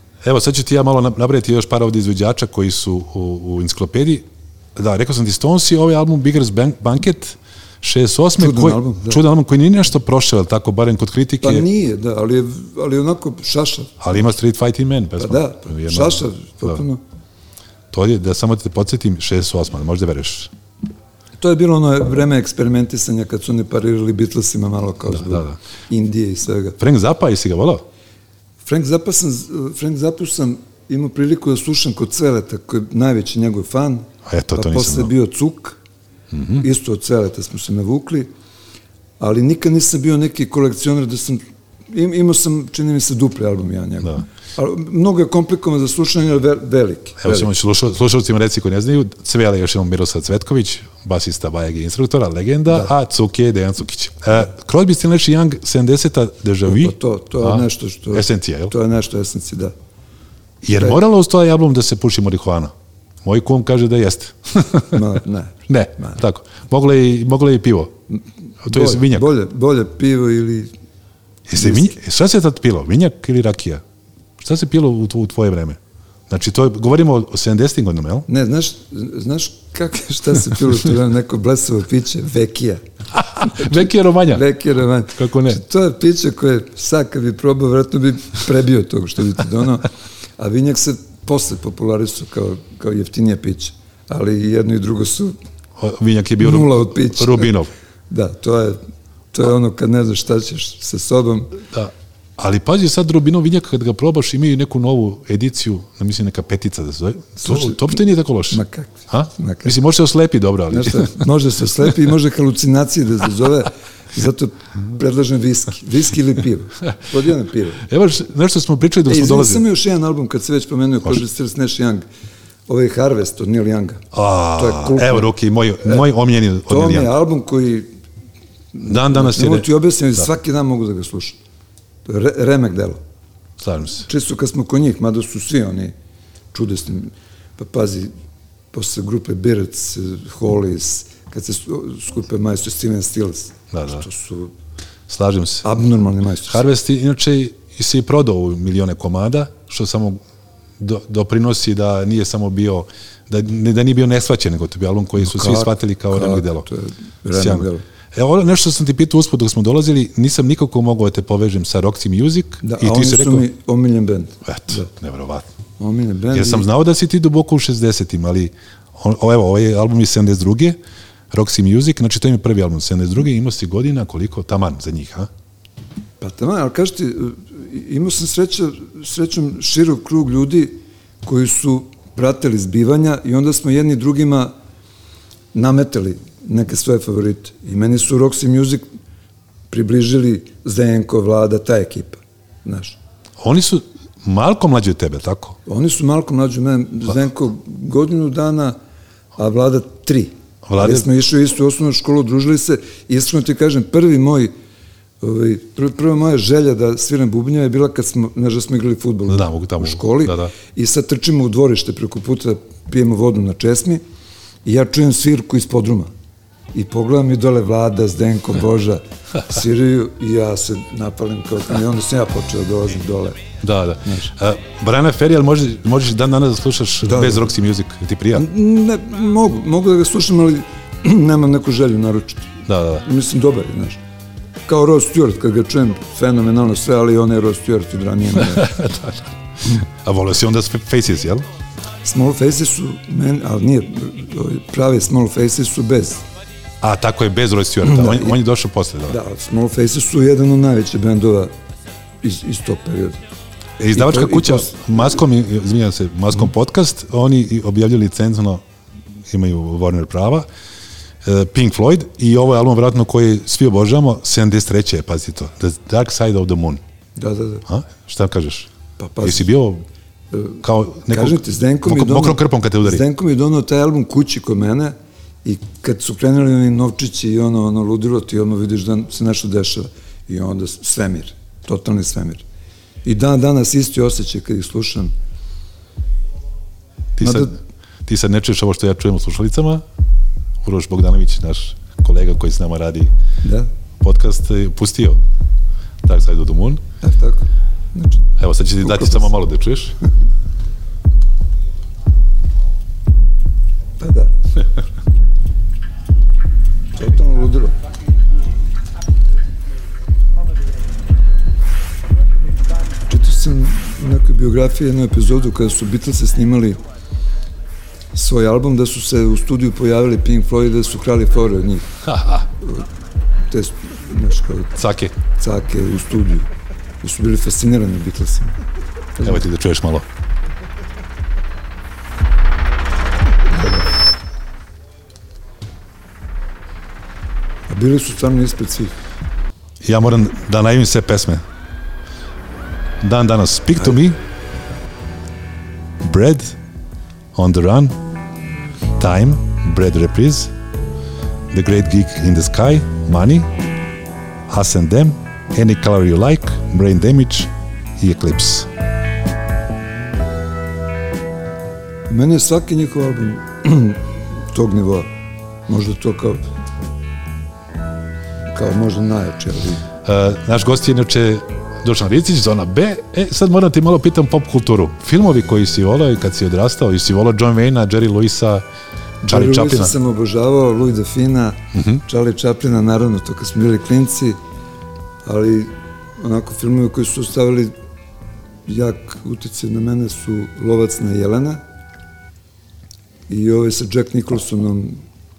Evo, sad ću ti ja malo nab- nabrati još par ovdje izvođača koji su u, u enciklopediji. Da, rekao sam ti Stonesi, ovaj album Biggers Bank, Banket, 68. Čudan koji, album, da. Čudan album koji nije nešto prošao, jel tako, barem kod kritike, Pa nije, da, ali, je, ali je onako šašav. ali ima Street Fighting Man. Pa Da, šašav, potpuno. To je, da samo te podsjetim, 68. da možda veruješ. To je bilo ono vreme eksperimentisanja kad su oni parirali Beatlesima malo kao da, da, da. Indije i svega. Frank Zappa, jesi ga volao? Frank Zappa sam, Frank Zappu sam imao priliku da slušam kod Celeta, koji je najveći njegov fan. A eto, pa to nisam posle znao. Mhm. bio Cuk, mm -hmm. isto od Celeta smo se navukli, ali nikad nisam bio neki kolekcioner da sam, im, imao sam, čini mi se, dupli album ja njegov. Da. Ali mnogo je komplikovan za slušanje, ali ve- veliki. Evo veliki. ćemo sluša, slušalcima reci koji ne znaju, Cvele još imamo Miroslav Cvetković, basista Bajeg i instruktora, legenda, da. a Cuk je Dejan Cukić. E, Crosby, Stills Young, 70-a Deja Vu. Pa to, to je A? nešto što... Esencija, jel? To je nešto esencija, da. Jer moralo uz taj album da se puši marihuana. Moj kum kaže da jeste. Ma, ne. ne, tako. Moglo je, i- moglo je i pivo. To je Bolje- vinjak. Bolje, bolje pivo ili... Jeste vinjak? Šta se tad pilo? Vinjak ili rakija? Šta se pilo u, tvo- u tvoje vreme? Znači, to je, govorimo o 70-im godinama, jel? Ne, znaš, znaš kak, šta se pilo tu vreme, neko blesavo piće, vekija. Vekija Romanja. Vekija roman. Da. Kako ne? Znači, To je piće koje sad kad bi probao, vjerojatno bi prebio tog što bi ti donao. A vinjak se posle popularisu kao, kao jeftinije piće. Ali i jedno i drugo su O, Vinjak je bio Ru- nula od pića. Rubinov. Da, to je, to je ono kad ne znaš šta ćeš sa sobom. Da. Ali pazi sad Rubinov vinjak kad ga probaš imaju neku novu ediciju, ne mislim neka petica da se zove. To, Slušaj, to opšte nije tako loše. ma kakvi, Ha? ma kakvi. Mislim, može se oslepi dobro, ali... Znaš šta, može se slepi i može halucinacije da se zove, zato predlažem viski. Viski ili pivo. Podijeno pivo. Evo, š- nešto smo pričali dok E, smo izvini, dolazili. samo još jedan album, kad se već pomenuo, Crosby, Stills, Nash Young, ovaj Harvest od Neil Younga. A, To je kultno. Evo, Ruki, moj, moj omljeni To mi je omljeni. album koji, Dan danas ne je... mogu ne- ti objasniti, svaki dan mogu da ga slušam. To je re, remek delo. Slažem se. Čisto kad smo kod njih, mada su svi oni čudesni, pa pazi, posle grupe Birds, Hollies, kad se su- skupe majstor Steven Stills, Da, da. što su Slažem se. abnormalni majstori. Harvest je, inače i- i se i prodao u milione komada, što samo do, doprinosi da nije samo bio da, ne, da nije bio nesvaćen, nego to je bio album koji su svi kako, shvatili kao kako, remek delo. to je remek Sjajno. delo. Evo, ono nešto sam ti pitao usput dok smo dolazili, nisam nikako mogao da te povežem sa Roxy Music Da, i a ti oni si su rekao, mi Da. omiljen band. eto, nevjerovatno. Omiljen band. Jer sam i- znao da si ti duboko u 60-im, ali on, o, evo, ovaj album je 72. Roxy Music, znači to im je prvi album 72. Imao si godina, koliko? Taman za njih, a? Pa tamo, ali kaži ti, imao sam sreća, srećom širok krug ljudi koji su pratili zbivanja i onda smo jedni drugima nametali neke svoje favorite. I meni su Roxy Music približili Zdenko, Vlada, ta ekipa. Znaš. Oni su malko mlađi od tebe, tako? Oni su malko mlađi od mene, Pa. Zdenko godinu dana, a Vlada tri. Vlada- Vlada... Jer smo išli u istu osnovnu školu, družili se, iskreno ti kažem, prvi moj, ovaj, prva, prva moja želja da sviram bubnjeve je bila kad smo, znaš da smo igrali futbol Da, da, mogu tamo, u školi da, da. i sad trčimo u dvorište preko puta, pijemo vodu na česmi i ja čujem svirku iz podruma. I pogledam i dole Vlada, Zdenko, Boža, sviraju i ja se napalim kao i onda sam ja počeo da dolazim dole. Da, da. A, Brana Ferijal, možeš, možeš dan danas da slušaš da, bez Roxy Music, jel ti prija? Ne, mogu, mogu da ga slušam, ali nemam neku želju naročiti. Da, da, da. Mislim, dobar je, znaš. Kao Rod Stewart, kad ga čujem, fenomenalno sve, ali onaj Rod Stewart od ranije. mene. A volio si onda s Fa- Faces, jel? small Faces su, men, ali nije, ovaj, prave Small Faces su bez. A tako je, bez Roy Stewarta. Da, on, i- on je došao posle, da. da. Da, Small Faces su jedan od najvećih bendova iz, iz tog perioda. E, Izdavačka Da. I to- i kuća, to s- Maskom, i- izvinjam se, Maskom podcast, oni i objavljuju licencno, imaju Warner prava, e, Pink Floyd i ovo je album vratno koji svi obožavamo, 73. je, pazi to, The Dark Side of the Moon. Da, da, da. A? Šta kažeš? Pa, Pa, pa, Jesi bio kao nekog, Kažem ti, Zdenko mi je mok- mokrom krpom kad te udari? Zdenko mi je donao taj album kući kod mene i kad su krenuli oni novčići i ono, ono ludilo, ti odmah vidiš da se nešto dešava. I onda s- svemir, totalni svemir. I dan danas isti osjećaj kad ih slušam. Ti, Mada- sad, ti sad ne čuješ ovo što ja čujem u slušalicama. Uroš Bogdanović, naš kolega koji s nama radi Da, podcast, je pustio Dark Side of the Moon. da tako. Znači, Evo, sad će ti dati Upravo samo sam. malo da čuješ. pa da. Totalno ludilo. Čitao sam u nekoj biografiji jednu epizodu kada su Beatlesi snimali svoj album, da su se u studiju pojavili Pink Floyd i da su krali fore od njih. Ha, ha, Te, znaš, kao cake. cake u studiju. Da su bili fascinirani Beatlesima. Evo ti da čuješ malo. A bili su stvarno ispred svih. Ja moram da najavim sve pesme. Dan danas, Speak to Me, Bread, On the Run, Time, Bread Reprise, The Great Geek in the Sky, Money, Us and Them, Any Color You Like, Brain Damage i Eclipse. Meni je svaki njihov album tog nivoa. Možda to kao kao možda najjači, ali Uh, naš gost je inače Dušan Ricić, Zona B. E, sad moram ti malo pitam pop kulturu. Filmovi koji si volao i kad si odrastao, i si volao John Wayne-a, Jerry Lewis-a, Charlie Charlie Chaplina. Chaplina. sam obožavao, Louis de Fina, Mhm. Charlie Chaplina, naravno, to kad smo bili klinci, ali onako filmove koji su ostavili jak utjecaj na mene su Lovac na Jelena i ovaj sa Jack Nicholsonom